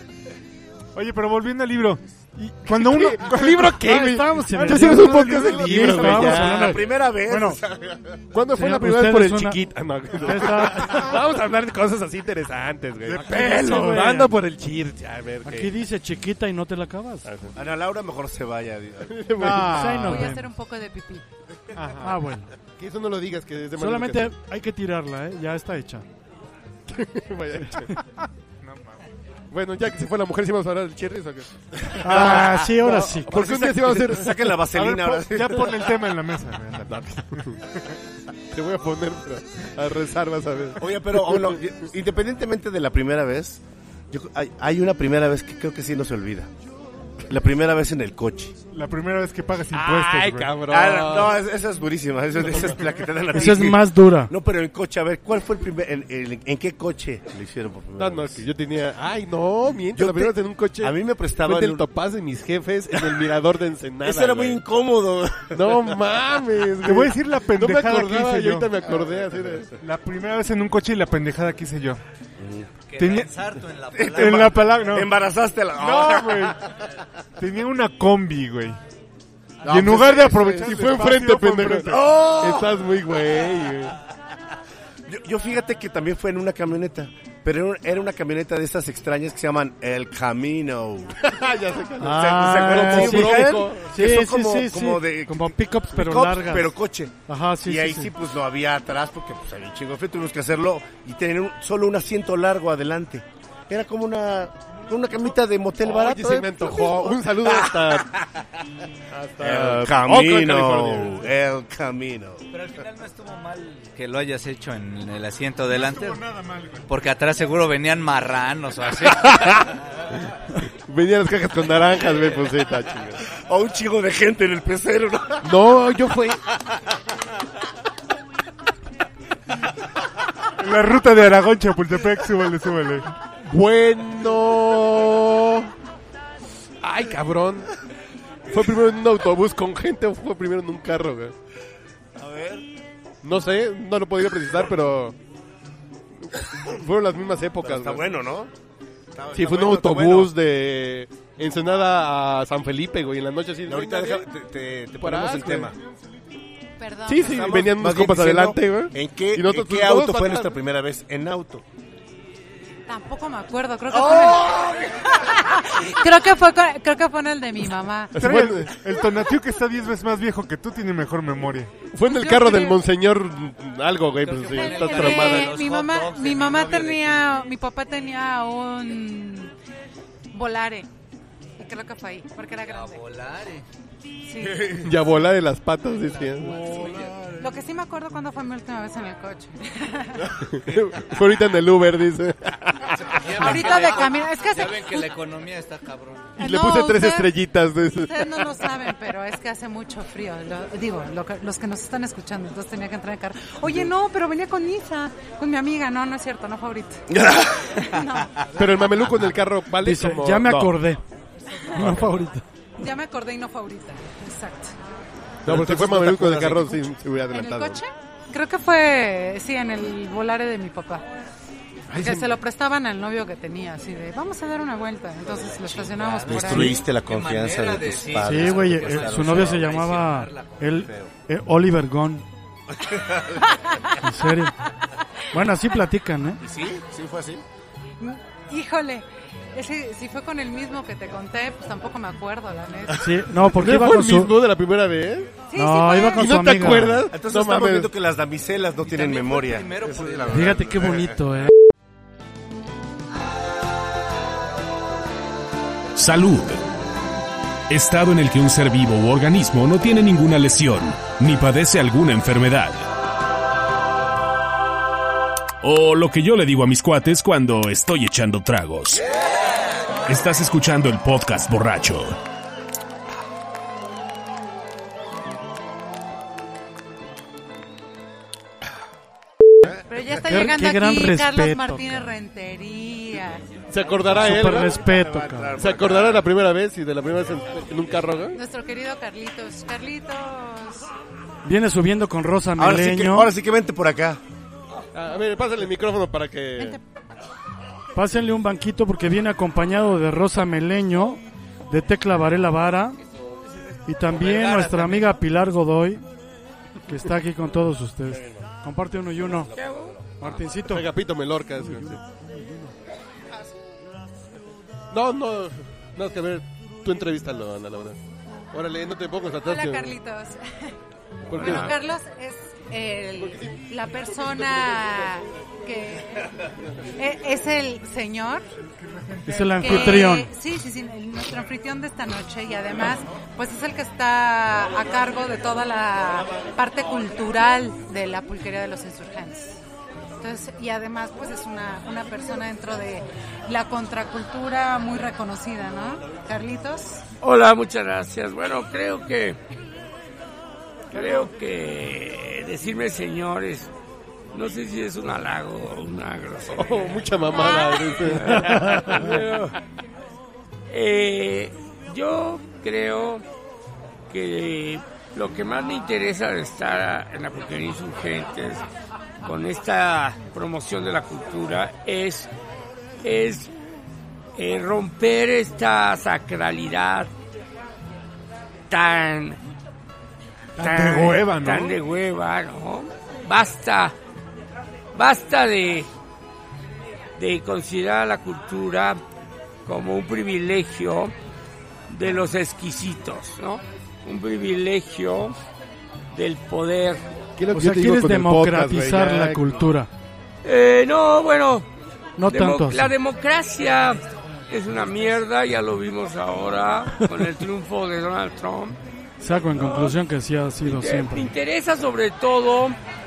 Oye, pero volviendo al libro, Cuando uno. ¿Libro qué, Ah, güey? estábamos en el- Ya hicimos un podcast de Sí, libros, güey. estábamos ya. hablando de- primera vez. Bueno. o sea, ¿Cuándo fue Señor, la primera usted vez por es el una- chiquito? Ah, no, Ah, güey. Usted está- Vamos a hablar de cosas así interesantes, güey. pelo, güey. Ando por el chir. ya, A ver, Aquí qué. Ah, dice chiquita y no te la acabas. Ana Laura mejor se vaya. digo. Pues ahí nos Voy a vemos. hacer un poco de pipí. Ah, bueno. Que eso no lo digas, que es de manera Solamente hay que tirarla, ¿eh? Ya está hecha. educativa, ya. Bueno, ya que se fue la mujer, si vamos a hablar del chirris o qué? Ah, sí, ahora sí. Porque un día sí vamos a hacer. Saquen la A ver, vaselina ahora. pon- ya pon el tema en la mesa. güey, ándale. Te voy a poner pero, a rezar, vas a ver. Oye, pero oh, o no, independientemente de la primera vez, yo- hay, hay una primera vez que creo que sí no se olvida. La primera vez en el coche. La primera vez que pagas impuestos. güey. Ah, no, no, es- esa es durísima. Esa, esa es la que te dan a ti. Esa es más dura. No, pero el coche, a ver, ¿cuál fue el primer. en- en- ¿En qué coche lo hicieron por primera No, no, vez? que yo tenía. Ay, no, mientras Yo la primera te- vez en un coche. A mí me prestaban. Fue el un- topaz de mis jefes en el mirador de Ensenada. Eso era muy güey. incómodo. No mames, güey. Te voy a decir la pendejada No me que acordaba hice y yo. ahorita me acordé así de. La primera vez en un coche y la pendejada que hice yo. Que Tenía- lanzarto en la palabra. En la palabra. No. Embarazaste a la. No, güey. Tenía una combi, güey. Ah, y pues, en lugar de aprovechar. Y el fue espacio, enfrente, fue pendejo. enfrente. Estás muy güey, güey. Yo, yo fíjate que también fue en una camioneta. Pero era- era una camioneta de esas extrañas que se llaman El Camino. ya sé que no. Ah, ¿Se- se acuerdan? sí, ¿Se acuerdan? sí, Que son sí, como- sí, sí. como de- Como pickups, pero Cops, largas. Pero coche. Ajá, sí, y sí, ahí sí. sí, pues no había atrás porque pues había un chingo de frío, tuvimos que hacerlo y tener un- solo un asiento largo adelante. Era como una una camita de motel barato. Oye, se ¿eh? me antojó. Un saludo hasta. hasta. El Oakland, California. camino, el camino. Pero al final no estuvo mal que lo hayas hecho en el asiento delante. Estuvo nada mal, güey. Porque atrás seguro venían marranos o así. Venían las cajas con naranjas, güey, pues sí, está chido. O un chingo de gente en el pecero. ¿no? No, yo fui. La ruta de Aragón, Chapultepec, súbele, súbele. Bueno. Ay, cabrón. ¿Fue primero en un autobús con gente o fue primero en un carro, güey? A ver. No sé, no lo podría precisar, pero. Fueron las mismas épocas, Está güey. bueno, ¿no? Sí, fue un autobús de Ensenada a San Felipe, güey, en la noche así. No, ahorita Nadie. deja- te, te- te Parás, ponemos el güey. tema. Perdón. Sí, sí, Estamos venían unos más bien compas diciendo adelante, güey. ¿En qué, Y nosotros- en qué todos auto fue atrás. nuestra primera vez? En auto. Tampoco me acuerdo, creo que fue en el... creo que fue con- creo que fue en el de mi mamá. Trae el, el Tonatiu que está 10 veces más viejo que tú tiene mejor memoria. Fue en el Yo carro del creo- monseñor algo, güey, pues sí, fue está el que traumada. de- Eh, los mi hot mamá, dogs de mi mi mamá novio de tenía, mi papá tenía un volare. Y creo que fue ahí, porque era A grande. volar. eh. Sí. Y a volar de las patas, decía. Lo que sí me acuerdo cuando fue mi última vez en el coche. Fue ahorita en el Uber, dice. Ya ven Ahorita que la- de camino, es que Ya hace- ven que la economía está cabrón. Y Eh, le no, puse tres usted- estrellitas. dice. Ustedes no lo saben, pero es que hace mucho frío. Lo- digo, lo que- los que nos están escuchando, entonces tenía que entrar en carro. Oye, no, pero venía con Isa, con mi amiga. No, no es cierto, no favorito. Ah. no, Pero el mameluco en el carro vale Dice, como- ya me No. acordé. No favorita. ya me acordé y no favorita. Exacto. No, porque fue mameluco en el carro sin se hubiera ¿En el adelantado. coche? Creo que fue, sí, en el volare de mi papá. Que se lo prestaban al novio que tenía, así de, vamos a dar una vuelta. Entonces lo estacionamos por ahí. Destruiste la Qué confianza manera de de tus decir. padres. Sí, güey, Porque eh, claro, su novio se sí, llamaba traicionarla, como el, eh, Oliver Gon. En serio. Bueno, así platican, ¿eh? ¿Y sí? ¿Sí fue así? Híjole, ese, si fue con el mismo que te conté, pues tampoco me acuerdo, la neta. Sí, no, porque ¿No iba fue con el su... mismo de la primera vez? Sí, No, sí, fue. iba con ¿Y su no te amiga. acuerdas? Entonces No estamos mames. viendo que las damiselas no tienen También fue memoria. Primero por el Fíjate qué bonito, ¿eh? Salud. Estado en el que un ser vivo u organismo no tiene ninguna lesión, ni padece alguna enfermedad. O lo que yo le digo a mis cuates cuando estoy echando tragos. Estás escuchando el podcast borracho. Pero ya está Qué- llegando qué gran aquí Carlos respeto, Martínez cabrón. Rentería. Se acordará él. Súper ¿no? respeto, Ah, cabrón. Se acordará de la primera vez y de la primera vez en, en un carro, güey. Nuestro querido Carlitos. Carlitos. Viene subiendo con Rosa Ahora sí, que, Meleño. ahora sí que vente por acá. Ah, A ver, pásale el micrófono para que... Pásenle un banquito porque viene acompañado de Rosa Meleño, de Tecla Varela Vara y también Vergara nuestra también. amiga Pilar Godoy, que está aquí con todos ustedes. Comparte uno y uno. Martincito. Agapito Melorca. es, güey, sí. No, no, no, es que a ver, tú entrevístalo, Ana Laura. Órale, no te pongas atrás. Hola que- Carlitos. porque- Bueno, Carlos es el- la persona que e- es el señor. Es el que- anfitrión. sí, sí, sí, el- nuestro anfitrión de esta noche y además pues es el que está a cargo de toda la parte cultural de la pulquería de los insurgentes. Entonces, y además pues es una, una persona dentro de la contracultura muy reconocida, ¿no? Carlitos. Hola, muchas gracias. Bueno, creo que. Creo que. Decirme señores. No sé si es un halago o una grosería. Ah. Oh, mucha mamada. güey. Eh, yo creo que lo que más me interesa de estar en la Pulquería Insurgentes con esta promoción de la cultura es, es eh, romper esta sacralidad tan, Tan de hueva, ¿no? Tan de hueva, ¿no? Basta, basta de, de considerar la cultura como un privilegio de los exquisitos, ¿no? Un privilegio del poder. ¿Qué es lo O que sea, yo te digo quieres con el podcast, güey? democratizar Ya, la cultura. Eh, no, bueno, No demo- tanto. así. la democracia es una mierda, ya lo vimos ahora con el triunfo de Donald Trump. Saco en conclusión que sí ha sido Te- Me siempre. interesa sobre todo